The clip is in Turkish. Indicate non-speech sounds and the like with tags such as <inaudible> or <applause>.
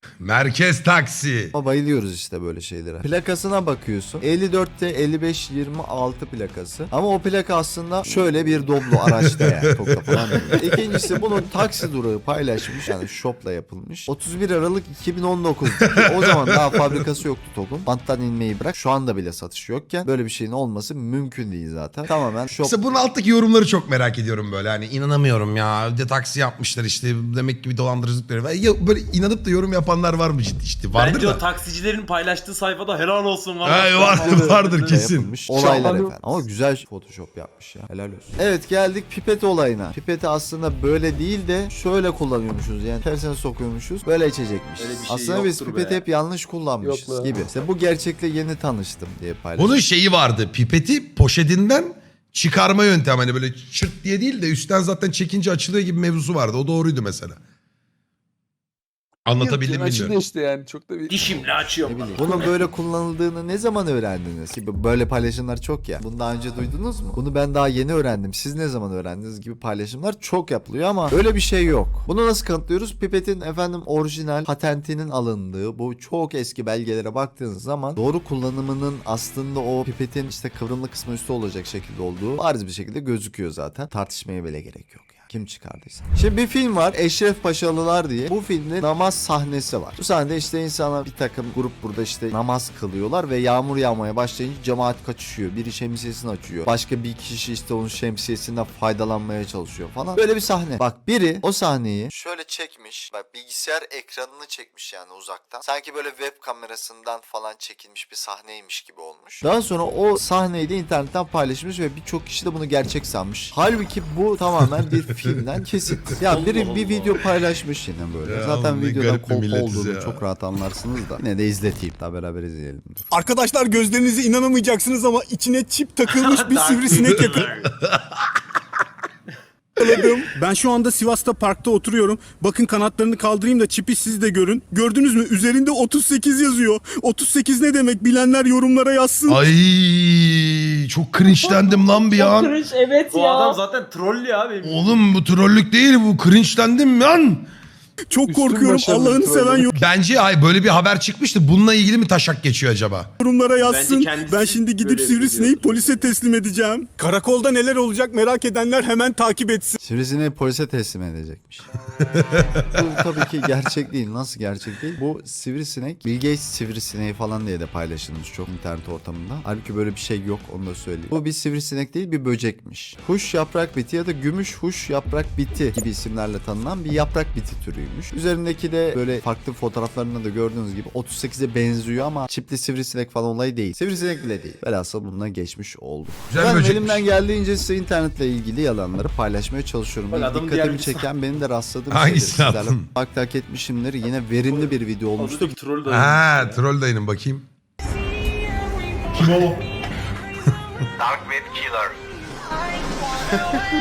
Merkez taksi. Ama bayılıyoruz işte böyle şeylere. Plakasına bakıyorsun. 54'te 55 26 plakası. Ama o plaka aslında şöyle bir Doblo araçta yani. Toka falan değil. İkincisi bunun taksi durağı paylaşmış. Yani shopla yapılmış. 31 Aralık 2019. o zaman daha fabrikası yoktu TOG'un. Banttan inmeyi bırak. Şu anda bile satış yokken böyle bir şeyin olması mümkün değil zaten. Tamamen shop İşte bunun alttaki yorumları çok merak ediyorum böyle. Hani inanamıyorum ya. Bir de taksi yapmışlar işte. Demek ki bir dolandırıcılıkları var. Ya böyle inanıp da yorum yapanlar var mı ciddi işte? Vardır Bence da. o taksicilerin paylaştığı sayfada helal olsun var. Ay, vardır vardır Şey kesin. yapılmış. Olaylar efendim. Ama güzel Photoshop yapmış ya. Helal olsun. Evet geldik pipet olayına. Pipeti aslında böyle değil de şöyle kullanıyormuşuz yani. Tersine sokuyormuşuz. Böyle içecekmişiz. Öyle bir şey aslında biz yoktur pipeti be. hep yanlış kullanmışız Yok be. gibi. İşte bu gerçekle yeni tanıştım diye paylaşmış. Bunun şeyi vardı. Pipeti poşetinden çıkarma yöntemi. Hani böyle çırt diye değil de üstten zaten çekince açılıyor gibi mevzusu vardı. O doğruydu mesela. Anlatabildim mi bilmiyorum. işte yani çok da bir... Dişimle açıyorum. bileyim. Bunun böyle kullanıldığını ne zaman öğrendiniz? Gibi böyle paylaşımlar çok ya. Bunu daha önce duydunuz mu? Bunu ben daha yeni öğrendim. Siz ne zaman öğrendiniz gibi paylaşımlar çok yapılıyor ama öyle bir şey yok. Bunu nasıl kanıtlıyoruz? Pipetin efendim orijinal patentinin alındığı bu çok eski belgelere baktığınız zaman doğru kullanımının aslında o pipetin işte kıvrımlı kısmı üstü olacak şekilde olduğu bariz bir şekilde gözüküyor zaten. Tartışmaya bile gerek yok. Kim çıkardıysa. Şimdi bir film var Eşref Paşalılar diye. Bu filmde namaz sahnesi var. Bu sahnede işte insanlar bir takım grup burada işte namaz kılıyorlar ve yağmur yağmaya başlayınca cemaat kaçışıyor. Biri şemsiyesini açıyor. Başka bir kişi işte onun şemsiyesinden faydalanmaya çalışıyor falan. Böyle bir sahne. Bak biri o sahneyi şöyle çekmiş. Bak bilgisayar ekranını çekmiş yani uzaktan. Sanki böyle web kamerasından falan çekilmiş bir sahneymiş gibi olmuş. Daha sonra o sahneyi de internetten paylaşmış ve birçok kişi de bunu gerçek sanmış. Halbuki bu tamamen bir <laughs> filmden kesit. <laughs> Ya biri bir video paylaşmış yine böyle. Ya Zaten ne garip bir kolpa milletiz olduğunu ya. çok rahat anlarsınız da. Yine de izleteyim. Daha beraber izleyelim. Dur. Arkadaşlar gözlerinize inanamayacaksınız ama içine çip takılmış bir <laughs> sivrisinek <laughs> yakaladım. Ben şu anda Sivas'ta parkta oturuyorum. Bakın kanatlarını kaldırayım da çipi siz de görün. Gördünüz mü? Üzerinde 38 yazıyor. 38 ne demek? Bilenler yorumlara yazsın. Ay çok cringe'lendim lan bir an. evet Bu adam zaten troll ya benim. Oğlum bu trollük değil bu cringe'lendim lan. Çok Üstün korkuyorum. başarılı Allah'ını bir troll. seven Bence ay böyle bir haber çıkmıştı. Bununla ilgili mi taşak geçiyor acaba? yorumlara yazsın. kendisi Ben şimdi gidip böyle sivrisineği biliyor. polise teslim edeceğim. Karakolda neler olacak merak edenler hemen takip etsin. Sivrisineği polise teslim edecekmiş. <laughs> Bu tabii ki gerçek değil. Nasıl gerçek değil? Bu sivrisinek, Bill Gates sivrisineği falan diye de paylaşılmış çok internet ortamında. Halbuki böyle bir şey yok onu da söyleyeyim. Bu bir sivrisinek değil bir böcekmiş. Huş yaprak biti ya da gümüş huş yaprak biti gibi isimlerle tanınan bir yaprak biti türüymüş. Üzerindeki de böyle farklı fotoğraflarında da gördüğünüz gibi 38'e benziyor ama çipli sivrisinek falan olayı değil. Sivrisinek bile değil. Velhasıl bununla geçmiş olduk. Güzel ben böcekmiş. elimden geldiğince size internetle ilgili yalanları paylaşmaya çalışıyorum. Adamın dikkatimi çeken benim de rastladığım Hangisini şeyleri sizlerle attın? bak tak etmişimdir. Yine verimli bir video. Olmuştu. Troll de Ha, troll dayının bakayım.